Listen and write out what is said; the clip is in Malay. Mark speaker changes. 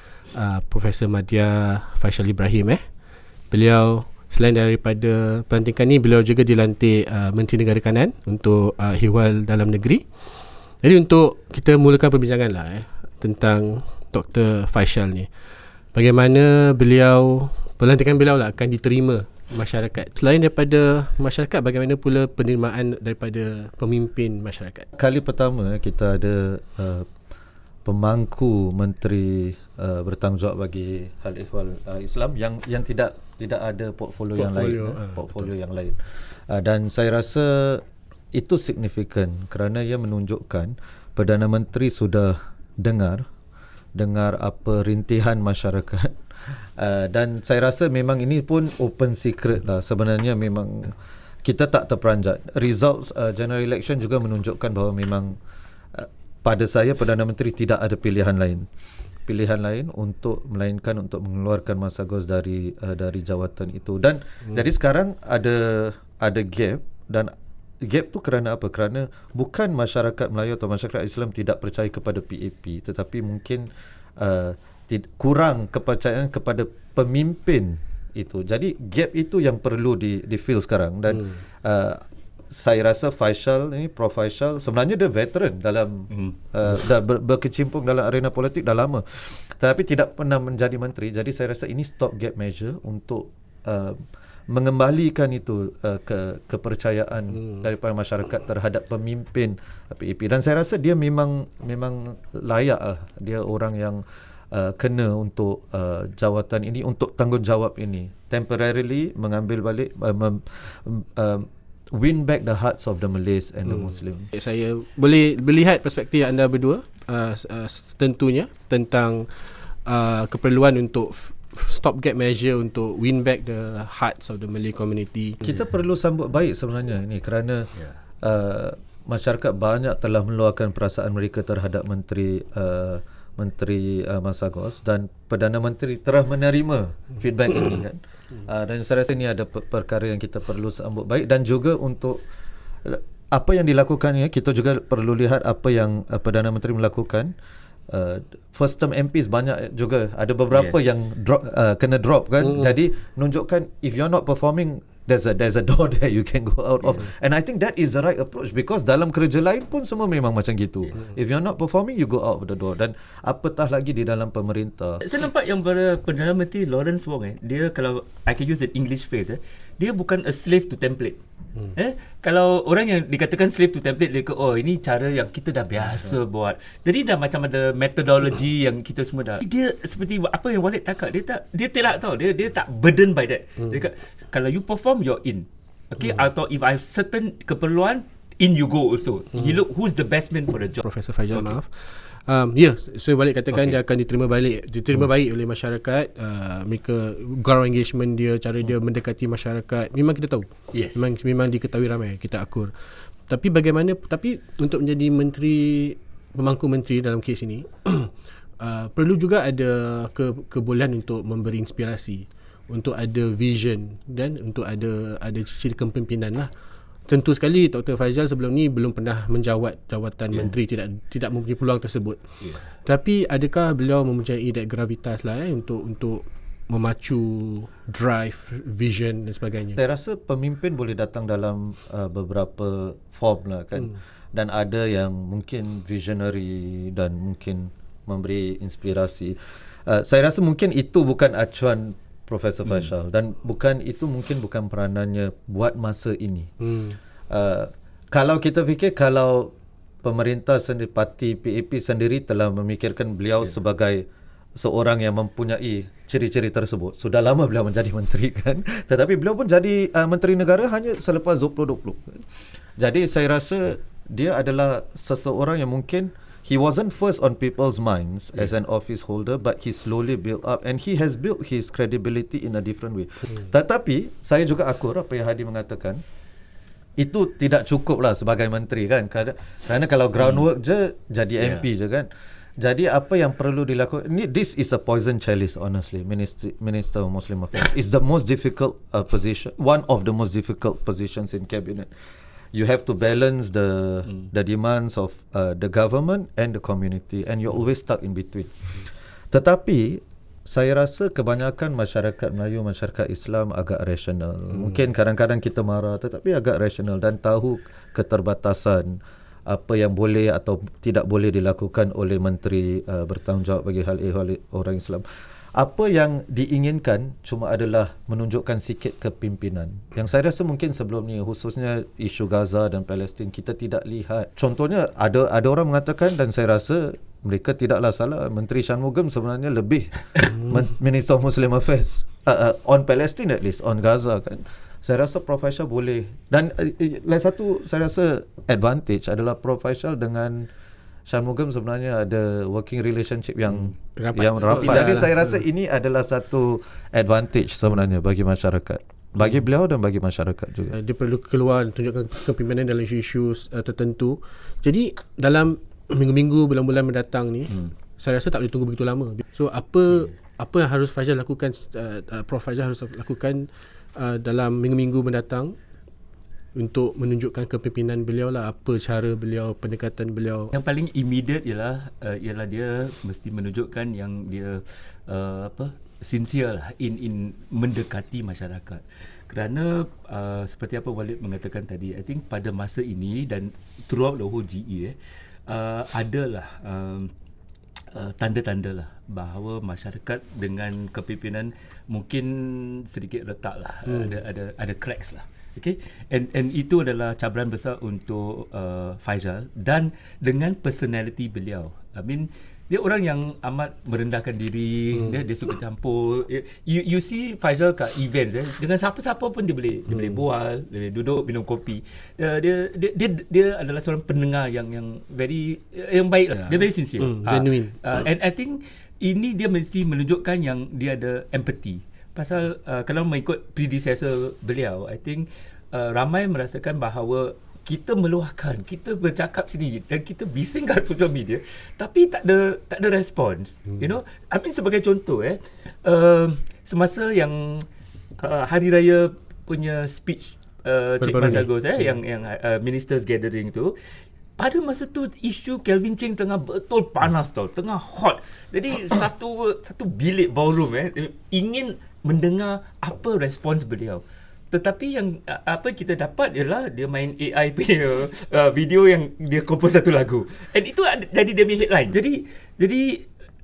Speaker 1: uh, Profesor Madya Faisal Ibrahim eh beliau selain daripada pelantikan ni beliau juga dilantik uh, Menteri Negara Kanan untuk uh, Ihwal Dalam Negeri jadi untuk kita mulakan perbincangan lah eh tentang Dr. Faisal ni bagaimana beliau pelantikan beliau lah akan diterima masyarakat. Selain daripada masyarakat, bagaimana pula penerimaan daripada pemimpin masyarakat?
Speaker 2: Kali pertama kita ada uh, pemangku menteri uh, bertanggungjawab bagi hal ihwal uh, Islam yang yang tidak tidak ada portfolio, portfolio yang lain, uh, portfolio betul. yang lain. Uh, dan saya rasa itu signifikan kerana ia menunjukkan perdana menteri sudah dengar dengar apa rintihan masyarakat uh, dan saya rasa memang ini pun open secret lah. Sebenarnya memang kita tak terperanjat. Results uh, general election juga menunjukkan bahawa memang uh, pada saya Perdana Menteri tidak ada pilihan lain. Pilihan lain untuk melainkan untuk mengeluarkan Masa Gos dari uh, dari jawatan itu. Dan hmm. jadi sekarang ada ada gap dan gap tu kerana apa? Kerana bukan masyarakat Melayu atau masyarakat Islam tidak percaya kepada PAP tetapi mungkin uh, kurang kepercayaan kepada pemimpin itu. Jadi gap itu yang perlu di di fill sekarang dan hmm. uh, saya rasa Faisal ni Prof Faisal sebenarnya dia veteran dalam hmm. uh, dah ber, berkecimpung dalam arena politik dah lama. Tetapi tidak pernah menjadi menteri. Jadi saya rasa ini stop gap measure untuk uh, mengembalikan itu uh, ke kepercayaan hmm. daripada masyarakat terhadap pemimpin PAP dan saya rasa dia memang memang layak lah. dia orang yang uh, kena untuk uh, jawatan ini untuk tanggungjawab ini temporarily mengambil balik uh, mem, uh, win back the hearts of the Malays and hmm. the Muslim.
Speaker 1: Saya boleh melihat perspektif anda berdua uh, uh, tentunya tentang uh, keperluan untuk stop gap measure untuk win back the hearts of the Malay community.
Speaker 2: Kita yeah. perlu sambut baik sebenarnya ini kerana yeah. uh, masyarakat banyak telah meluahkan perasaan mereka terhadap menteri uh, Menteri uh, Masagos dan Perdana Menteri telah menerima feedback ini kan. Uh, dan saya rasa ini ada perkara yang kita perlu sambut baik dan juga untuk uh, apa yang dilakukannya kita juga perlu lihat apa yang uh, Perdana Menteri melakukan. Uh, first term MPs banyak juga ada beberapa yes. yang drop uh, kena drop kan. Mm. Jadi menunjukkan if you're not performing there's a there's a door there you can go out of yeah. and i think that is the right approach because dalam kerja lain pun semua memang macam gitu yeah. if you're not performing you go out of the door dan apatah lagi di dalam pemerintah
Speaker 3: saya nampak yang perdana menteri Lawrence Wong eh dia kalau i can use the english phrase eh dia bukan a slave to template. Hmm. Eh, kalau orang yang dikatakan slave to template dia ke oh ini cara yang kita dah biasa hmm. buat. Jadi dah macam ada methodology yang kita semua dah. Dia seperti apa yang Walid cakap, dia tak dia tidak tahu, dia dia tak burden by that. Hmm. Dia kata, kalau you perform you're in. Okay, hmm. atau if I have certain keperluan in you go also. Hmm. You look who's the best man for the job.
Speaker 1: Professor Faisal okay. maaf. Um, ya, yeah, so balik katakan okay. dia akan diterima balik, diterima hmm. baik oleh masyarakat. Uh, mereka ground engagement dia, cara dia hmm. mendekati masyarakat, memang kita tahu. Yes. Memang memang diketahui ramai, kita akur. Tapi bagaimana? Tapi untuk menjadi menteri, pemangku menteri dalam kes ini, uh, perlu juga ada ke, kebolehan untuk memberi inspirasi, untuk ada vision dan untuk ada ada ciri kepimpinan lah tentu sekali Dr. Faizal sebelum ni belum pernah menjawat jawatan yeah. menteri tidak tidak mempunyai peluang tersebut. Yeah. Tapi adakah beliau mempunyai that gravitas lah eh, untuk untuk memacu drive, vision dan sebagainya?
Speaker 2: Saya rasa pemimpin boleh datang dalam uh, beberapa form lah kan. Hmm. Dan ada yang mungkin visionary dan mungkin memberi inspirasi. Uh, saya rasa mungkin itu bukan acuan Profesor hmm. Faisal dan bukan itu mungkin bukan peranannya buat masa ini. Hmm. Uh, kalau kita fikir kalau pemerintah sendiri parti PAP sendiri telah memikirkan beliau yeah. sebagai seorang yang mempunyai ciri-ciri tersebut. Sudah lama beliau menjadi menteri kan. Tetapi beliau pun jadi uh, menteri negara hanya selepas 2020. Jadi saya rasa dia adalah seseorang yang mungkin he wasn't first on people's minds yeah. as an office holder but he slowly built up and he has built his credibility in a different way hmm. tetapi saya juga akur apa yang Hadi mengatakan itu tidak cukup lah sebagai menteri kan kerana kalau groundwork hmm. je jadi MP je kan Jadi apa yang perlu dilakukan ini this is a poison chalice honestly Minister Minister of Muslim Affairs is the most difficult uh, position one of the most difficult positions in cabinet. You have to balance the mm. the demands of uh, the government and the community and you're always stuck in between. Tetapi saya rasa kebanyakan masyarakat Melayu, masyarakat Islam agak rasional. Mm. Mungkin kadang-kadang kita marah tetapi agak rasional dan tahu keterbatasan apa yang boleh atau tidak boleh dilakukan oleh menteri uh, bertanggungjawab bagi hal ehwal orang Islam. Apa yang diinginkan cuma adalah menunjukkan sikit kepimpinan. Yang saya rasa mungkin sebelum ni khususnya isu Gaza dan Palestin kita tidak lihat. Contohnya ada ada orang mengatakan dan saya rasa mereka tidaklah salah. Menteri Shanmugam sebenarnya lebih Minister Muslim Affairs uh, uh, on Palestine at least on Gaza kan. Saya rasa profesional boleh. Dan uh, lain satu saya rasa advantage adalah profesional dengan Shanmugam sebenarnya ada working relationship yang hmm, rapat. yang rapat. Jadi saya rasa ini adalah satu advantage sebenarnya bagi masyarakat. Bagi hmm. beliau dan bagi masyarakat juga.
Speaker 1: Dia perlu keluar tunjukkan kepimpinan dalam isu-isu uh, tertentu. Jadi dalam minggu-minggu bulan-bulan mendatang ni hmm. saya rasa tak boleh tunggu begitu lama. So apa hmm. apa yang harus Faizal lakukan uh, uh, Prof Faizal harus lakukan uh, dalam minggu-minggu mendatang untuk menunjukkan kepimpinan beliau lah apa cara beliau pendekatan beliau.
Speaker 3: Yang paling immediate ialah uh, ialah dia mesti menunjukkan yang dia uh, apa sincere lah in in mendekati masyarakat. Kerana uh, seperti apa Walid mengatakan tadi I think pada masa ini dan throughout the whole GE eh uh, adalah um, uh, tanda-tanda lah bahawa masyarakat dengan kepimpinan mungkin sedikit retak lah. Hmm. ada ada ada cracks lah okay and and itu adalah cabaran besar untuk uh, Faizal dan dengan personality beliau I mean dia orang yang amat merendahkan diri hmm. dia dia suka campur you you see Faizal kat events eh dengan siapa-siapa pun dia boleh hmm. dia boleh hmm. bual dia boleh duduk minum kopi dia dia dia, dia, dia adalah seorang pendengar yang yang very yang baik lah yeah. dia very sincere
Speaker 1: hmm, genuine
Speaker 3: uh, uh, and I think ini dia mesti menunjukkan yang dia ada empathy pasal uh, kalau mengikut predecessor beliau I think uh, ramai merasakan bahawa kita meluahkan, kita bercakap sini dan kita bising kat social media tapi tak ada tak ada response. Hmm. You know, I mean sebagai contoh eh uh, semasa yang uh, hari raya punya speech uh, Cik Masagos eh hmm. yang yang uh, ministers gathering tu pada masa tu isu Kelvin Cheng tengah betul panas tau, tengah hot. Jadi satu satu bilik ballroom eh ingin mendengar apa respons beliau. Tetapi yang apa kita dapat ialah dia main AI punya uh, video yang dia compose satu lagu. And itu ada, jadi dia punya headline. Jadi jadi